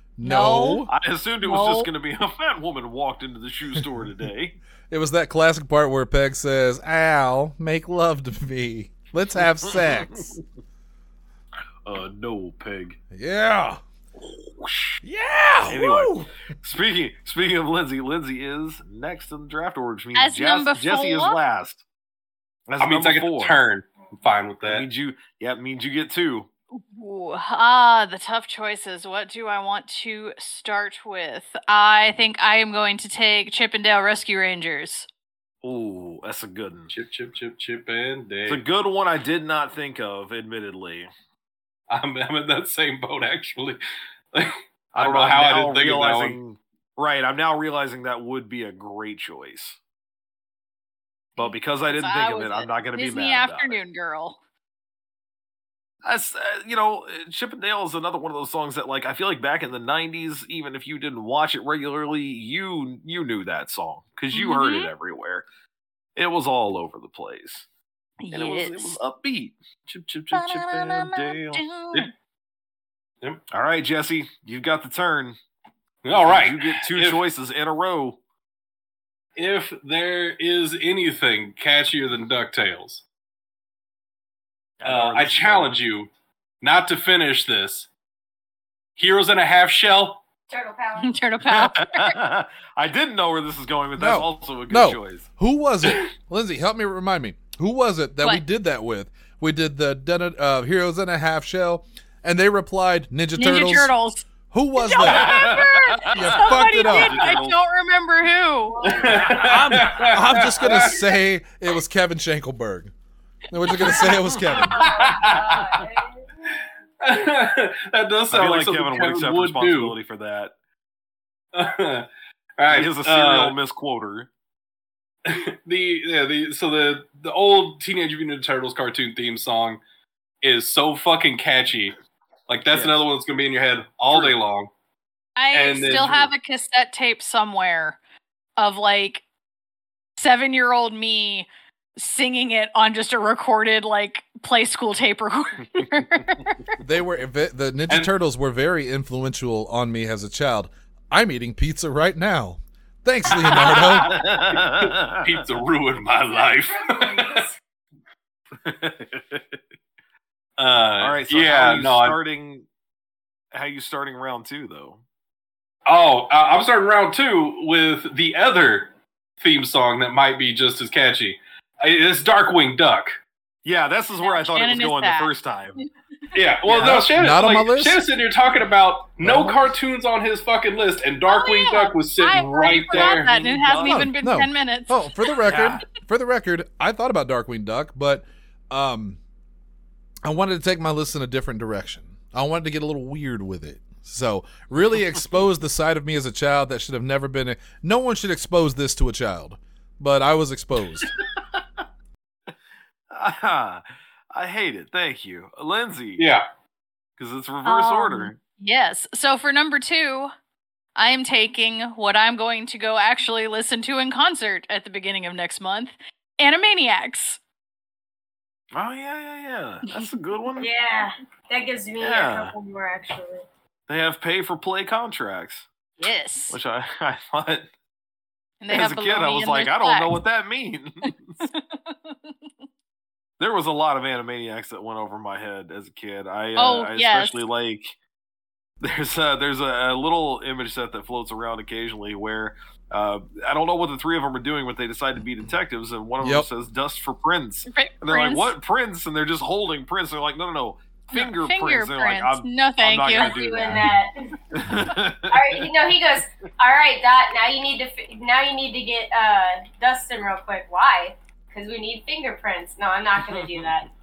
no." I assumed it was No. just going to be a fat woman walked into the shoe store today. It was that classic part where Peg says, "Al, make love to me. Let's have sex." uh, no, Peg. yeah, yeah. Anyway. woo! Speaking speaking of Lindsay, Lindsay is next in the draft order, which means As Jess, number Jesse is four? last. That's I mean, number take a four. turn. I'm fine with That that. means you. Yeah, it means you get two. Ooh, ah, the tough choices. What do I want to start with? I think I am going to take Chippendale Rescue Rangers. Ooh, that's a good one. Chip, chip, chip, chip, and It's a Dave. good one. I did not think of, admittedly. I'm, I'm in that same boat actually. I I'm- don't know I'm how I now didn't think of that one. realizing- Right, I'm now realizing that would be a great choice. But because I didn't So think of was it, a I'm not going to be Disney mad. about it. Afternoon Girl. That's uh, you know, uh, Chip and Dale is another one of those songs that like I feel like back in the '90s, even if you didn't watch it regularly, you you knew that song because you heard it everywhere. It was all over the place, and it, was, it was Yes. upbeat. Chip, chip, chip, chip, and Dale. Dun-dun-dun-dun. All right, Jesse, you've got the turn. All right. you get two If- choices in a row. If there is anything catchier than DuckTales, uh, I challenge you not to finish this. Heroes in a half shell. Turtle Power. Turtle Power. I didn't know where this is going, but that's No. also a good No. choice. Who was it? Lindsay, help me remind me. Who was it that we What? did that with? We did the dun- uh, Heroes in a Half Shell, and they replied Ninja, Ninja Turtles. Who was Don't that? remember. You fucked Somebody it did. up. I don't remember who. I'm, I'm just gonna say it was Kevin Shankelberg. No, we're just gonna say it was Kevin. Uh, that does I sound feel like, like something Kevin would accept do. responsibility for that. All right, He is a uh, serial misquoter. the yeah the so the the old Teenage Mutant Ninja Turtles cartoon theme song is so fucking catchy. Like that's Yes. another one that's gonna be in your head all True. day long. I And then still Drew. have a cassette tape somewhere of like seven year old me singing it on just a recorded like play school tape recorder. They were ev- the Ninja And- Turtles were very influential on me as a child. I'm eating pizza right now. Thanks, Leonardo. Pizza ruined my life. Uh, All right. So how yeah. are you No. I- starting? How you starting round two though? oh, I- I'm starting round two with the other theme song that might be just as catchy. I- It's Darkwing Duck. Yeah, this is where I thought Shannon it is was going back. the first time. Yeah, well, Yeah. no, Shannon. Not on like, my list? Shannon's sitting here talking about Not on no my cartoons on his fucking list, and Darkwing Oh, yeah. Duck was I sitting already right forgot there. That, and it hasn't No, even been no. 10 minutes. Oh, for the record, Yeah. for the record, I thought about Darkwing Duck, but um, I wanted to take my list in a different direction. I wanted to get a little weird with it. So really expose the side of me as a child that should have never been. no one should expose this to a child, but I was exposed. Ah, I hate it. Thank you, Lindsay. Yeah. because it's reverse Um, order. Yes. So for number two, I am taking what I'm going to go actually listen to in concert at the beginning of next month Animaniacs. Oh yeah, yeah, yeah. That's a good one. yeah, that gives me Yeah. a couple more actually. They have pay for play contracts, Yes. which I, I thought And they as a have kid I bologna was in their like, I don't know snacks. what that means. there was a lot of Animaniacs that went over my head as a kid. I uh, Oh, I yes. especially like there's a, there's a, a little image set that floats around occasionally where uh, I don't know what the three of them are doing, but they decide to be detectives, and one of Yep. them says "dust for prints," Fr- and they're like, friends? "What prints?" And they're just holding prints. They're like, "No, no, no, No, fingerprints." fingerprints. They're like, "I'm." no, thank not you. gonna Not do doing that. that. All right, you know, he goes, all right, Dot. Now you need to, fi- now you need to get uh, Dustin real quick. Why? Because we need fingerprints. No, I'm not gonna do that.